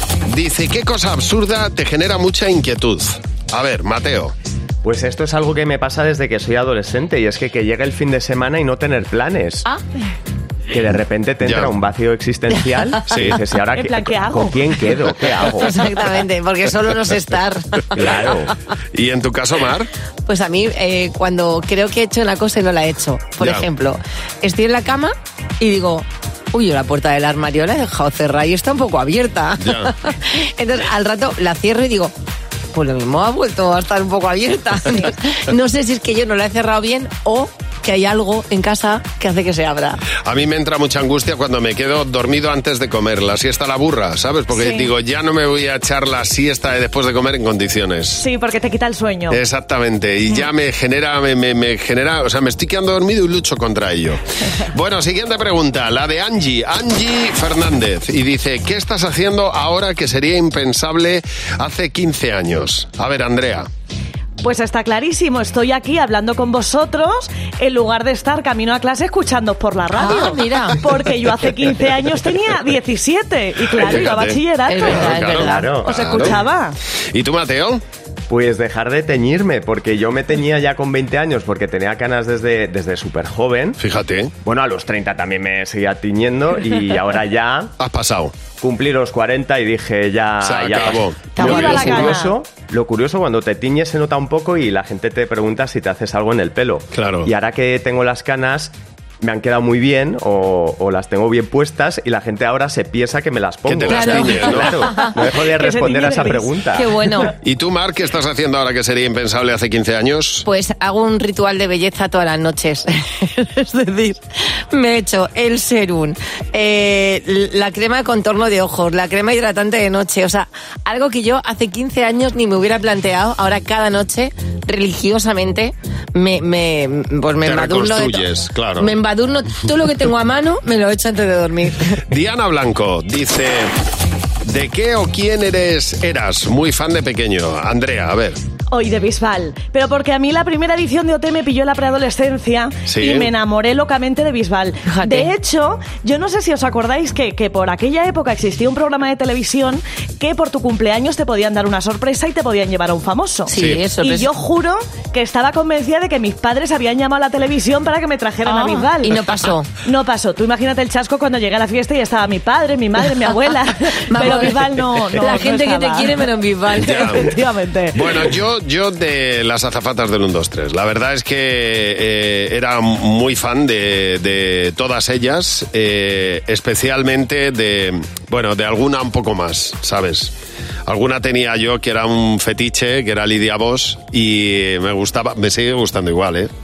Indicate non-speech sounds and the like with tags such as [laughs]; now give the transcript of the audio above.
Dice, ¿qué cosa absurda te genera mucha inquietud? A ver, Mateo. Pues esto es algo que me pasa desde que soy adolescente y es que que llega el fin de semana y no tener planes. Ah. Que de repente te entra un vacío existencial Sí. y dices, ¿y ahora En plan, ¿qué hago? Pues- ¿Con quién quedo? [laughs] ¿Qué hago? [laughs] Exactamente, porque solo no sé estar. Claro. [laughs] ¿Y en tu caso, Mar? Pues a mí, eh, cuando creo que he hecho una cosa y no la he hecho, por Ya. ejemplo, estoy en la cama y digo, uy, yo la puerta del armario la he dejado cerrada y está un poco abierta. Ya. [laughs] Entonces, al rato la cierro y digo, pues lo mismo ha vuelto a estar un poco [laughs] abierta. no sé si es que yo no la he cerrado bien o que hay algo en casa que hace que se abra. A mí me entra mucha angustia cuando me quedo dormido antes de comer, la siesta la burra, ¿sabes? Porque Sí. digo, ya no me voy a echar la siesta de después de comer en condiciones. Sí, porque te quita el sueño. Exactamente, y ya me genera, me, me- me genera, o sea, me estoy quedando dormido y lucho contra [laughs] ello. Bueno, siguiente pregunta, la de Angie, Angie Fernández, y dice, ¿qué estás haciendo ahora que sería impensable hace 15 años? A ver, Andrea. Pues está clarísimo, estoy aquí hablando con vosotros en lugar de estar camino a clase escuchándoos por la radio. Ah, mira. Porque yo hace 15 años tenía 17 y claro, iba a Fíjate. bachillerato. Es verdad, Claro, es verdad. claro. Os Claro. escuchaba. ¿Y tú, Mateo? Pues dejar de teñirme, porque yo me teñía ya con 20 años, porque tenía canas desde, desde súper joven. Fíjate, Bueno, a los 30 también me seguía tiñendo y ahora ya has pasado. cumplí los 40 y dije ya... Se ya acabó. Lo, Te aburra lo la gana. curioso, lo curioso, cuando te tiñes se nota un poco y la gente te pregunta si te haces algo en el pelo. Claro. Y ahora que tengo las canas... Me han quedado muy bien o, o las tengo bien puestas y la gente ahora se piensa que me las pongo. te las Claro. tiñes, ¿no? Claro, no dejo de Que se responder a esa tiñe de gris. pregunta. Qué bueno. ¿Y tú, Mar, qué estás haciendo ahora que sería impensable hace 15 años? Pues hago un ritual de belleza todas las noches. [laughs] es decir, me echo el serum, eh, la crema de contorno de ojos, la crema hidratante de noche. O sea, algo que yo hace 15 años ni me hubiera planteado. Ahora cada noche, religiosamente, me, me, pues me Te embadurno. de to- reconstruyes, claro. Me embadurno todo lo que tengo a mano, me lo echo antes de [laughs] dormir. Diana Blanco dice... ¿De qué o quién eres, eras muy fan de pequeño? Andrea, a ver. Hoy de Bisbal. Pero porque a mí la primera edición de OT me pilló en la preadolescencia Sí. y me enamoré locamente de Bisbal. Fíjate. De hecho, yo no sé si os acordáis que, que por aquella época existía un programa de televisión que por tu cumpleaños te podían dar una sorpresa y te podían llevar a un famoso. Sí, Sí. eso. Y pues- yo juro que estaba convencida de que mis padres habían llamado a la televisión para que me trajeran a Ah, Bisbal. y no pasó. No pasó. Tú imagínate el chasco cuando llegué a la fiesta y estaba mi padre, mi madre, [laughs] mi abuela. pero Vamos, Bisbal no. no la no gente que te estaba. quiere menos Bisbal. Ya. Efectivamente. Bueno, yo, yo de las azafatas del 1-2-3. La verdad es que eh, era muy fan de, de todas ellas, eh, especialmente de, bueno, de alguna un poco más, ¿sabes? Alguna tenía yo que era un fetiche, que era Lidia Vos, y me gustaba, me sigue gustando igual, ¿eh?